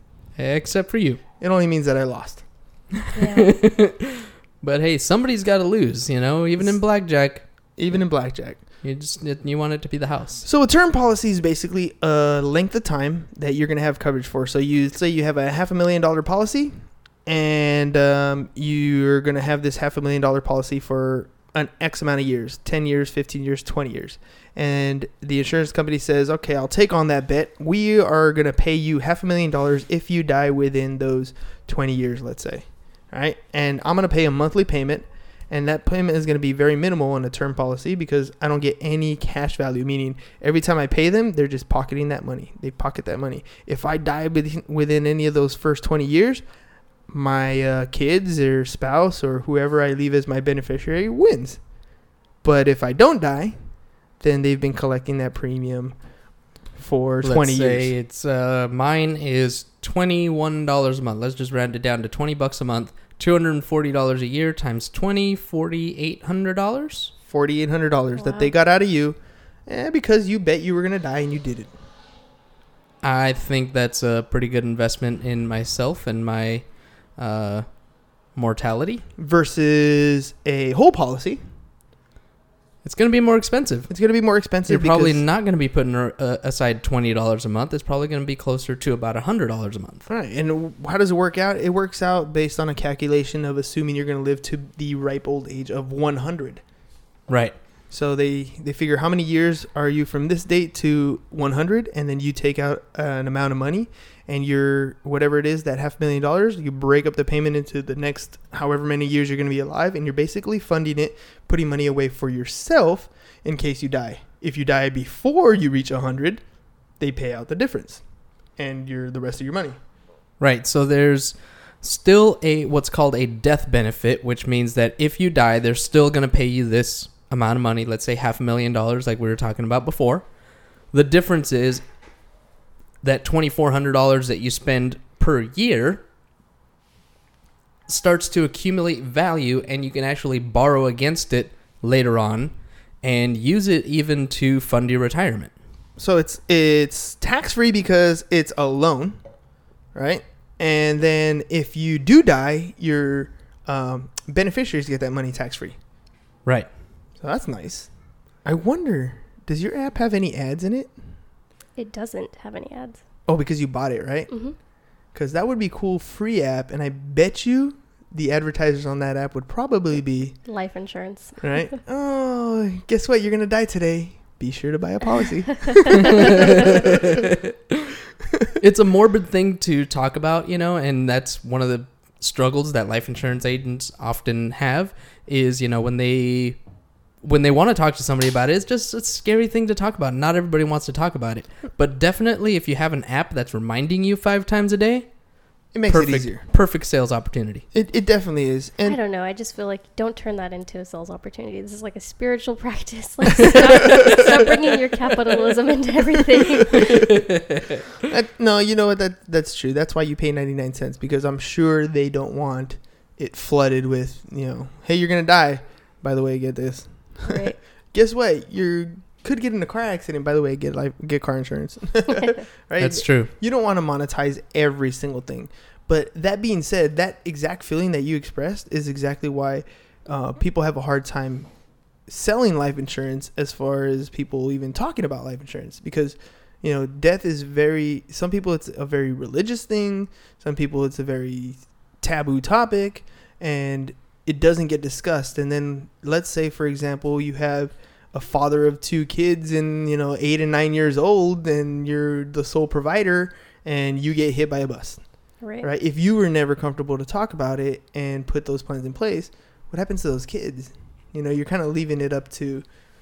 Except for you. It only means that I lost. Yeah. But hey, somebody's got to lose, you know, even in blackjack. Even in blackjack. You just you want it to be the house. So a term policy is basically a length of time that you're going to have coverage for. So you say you have a half a million dollar policy, and um, you're going to have this half a million dollar policy for an X amount of years 10 years, 15 years, 20 years. And the insurance company says, okay, I'll take on that bet. We are going to pay you half a million dollars if you die within those 20 years, let's say. All right. And I'm going to pay a monthly payment. And that payment is going to be very minimal in a term policy because I don't get any cash value, meaning every time I pay them, they're just pocketing that money. They pocket that money. If I die within, within any of those first 20 years, my uh, kids or spouse or whoever I leave as my beneficiary wins. But if I don't die, then they've been collecting that premium for 20 Let's say years. it's uh, mine is twenty one dollars a month. Let's just round it down to twenty bucks a month. Two hundred and forty dollars a year times 20, 4800 dollars. $4,800 that they Wow. got out of you eh, because you bet you were going to die and you did it. I think that's a pretty good investment in myself and my uh, mortality. Versus a whole policy. It's going to be more expensive. It's going to be more expensive. You're probably because- not going to be putting uh, aside twenty dollars a month. It's probably going to be closer to about hundred dollars a month. Right. And how does it work out? It works out based on a calculation of assuming you're going to live to the ripe old age of 100. Right. So they they figure how many years are you from this date to 100 and then you take out uh, an amount of money and your whatever it is that half million dollars you break up the payment into the next however many years you're going to be alive and you're basically funding it putting money away for yourself in case you die. If you die before you reach 100, they pay out the difference and you're the rest of your money. Right. So there's still a what's called a death benefit, which means that if you die, they're still going to pay you this amount of money, let's say half a million dollars like we were talking about before. The difference is that $2400 that you spend per year starts to accumulate value and you can actually borrow against it later on and use it even to fund your retirement. so it's it's tax free because it's a loan, right? And then if you do die, your um, beneficiaries get that money tax free. Right. So that's nice. I wonder, does your app have any ads in it? it doesn't have any ads. Oh, because you bought it, right? hmm Because that would be cool, free app, and I bet you the advertisers on that app would probably be Life insurance. right. oh, guess what? You're gonna die today. Be sure to buy a policy. it's a morbid thing to talk about, you know, and that's one of the struggles that life insurance agents often have is, you know, when they when they want to talk to somebody about it, it's just a scary thing to talk about. Not everybody wants to talk about it. But definitely if you have an app that's reminding you five times a day, It makes perfect it easier. perfect sales opportunity. It, it definitely is. I And don't know. I just feel like don't turn that into a sales opportunity. This is like a spiritual practice. Like stop, stop bringing your capitalism into everything. That- no, you know what? That that's true. That's why you pay ninety nine cents because I'm sure they don't want it flooded with you know, hey, you're gonna die. By the way, get this. Right. Guess what? You could get in a car accident. By the way, get life, get car insurance. right? That's true. you don't want to monetize every single thing. But that being said, that exact feeling that you expressed is exactly why uh, people have a hard time selling life insurance as far as people even talking about life insurance because you know death is very some people it's a very religious thing some people it's a very taboo topic and it doesn't get discussed and then let's say for example you have a father of two kids and you know eight and nine years old and you're the sole provider and you get hit by a bus Right. right? If you were never comfortable to talk about it and put those plans in place, what happens to those kids? You know, you're kind of leaving it up to,